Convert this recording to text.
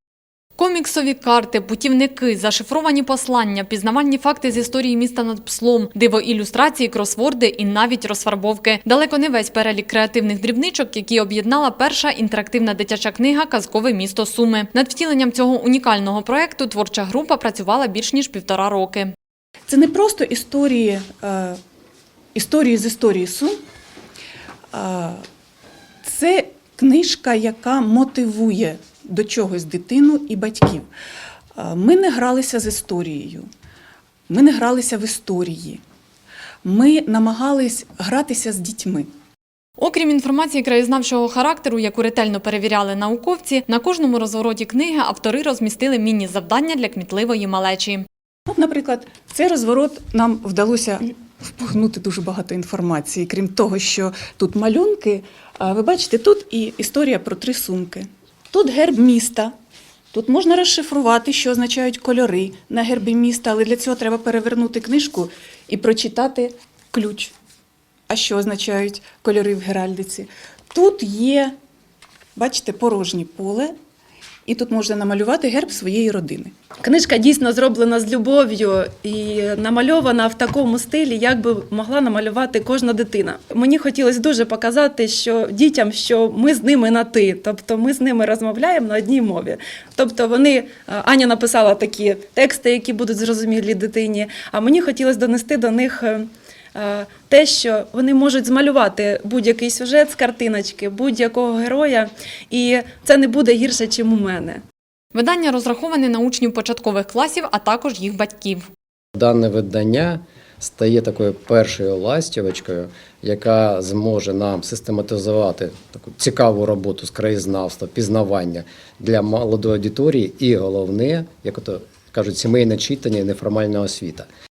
Коміксові карти, путівники, зашифровані послання, пізнавальні факти з історії міста над пслом, диво ілюстрації, кросворди і навіть розфарбовки. Далеко не весь перелік креативних дрібничок, які об'єднала перша інтерактивна дитяча книга Казкове місто Суми. Над втіленням цього унікального проекту творча група працювала більш ніж півтора роки. Це не просто історії, е, історії з історії Сум. Е, Це книжка, яка мотивує до чогось дитину і батьків. Е, Ми не гралися з історією, ми не гралися в історії. Ми намагались гратися з дітьми. Окрім інформації краєзнавчого характеру, яку ретельно перевіряли науковці, на кожному розвороті книги автори розмістили міні-завдання для кмітливої малечі. От, наприклад, в цей розворот нам вдалося впихнути дуже багато інформації. Крім того, що тут малюнки, ви бачите, тут і історія про три сумки. Тут герб міста. Тут можна розшифрувати, що означають кольори на гербі міста, але для цього треба перевернути книжку і прочитати ключ. А що означають кольори в геральдиці? Тут є, бачите, порожнє поле, і тут можна намалювати герб своєї родини. Книжка дійсно зроблена з любов'ю і намальована в такому стилі, як би могла намалювати кожна дитина. Мені хотілося дуже показати, що дітям, що ми з ними на ти, тобто ми з ними розмовляємо на одній мові. Тобто вони е, Аня написала такі тексти, які будуть зрозумілі дитині. А мені хотілося донести до них. Е, Те, що вони можуть змалювати будь-який сюжет з картиночки, будь-якого героя, і це не буде гірше, ніж у мене. Видання розраховане на учнів початкових класів, а також їх батьків. Дане видання стає такою першою ластівочкою, яка зможе нам систематизувати таку цікаву роботу з краєзнавства, пізнавання для молодої аудиторії, і головне, як ото кажуть, сімейне читання і неформальна освіта.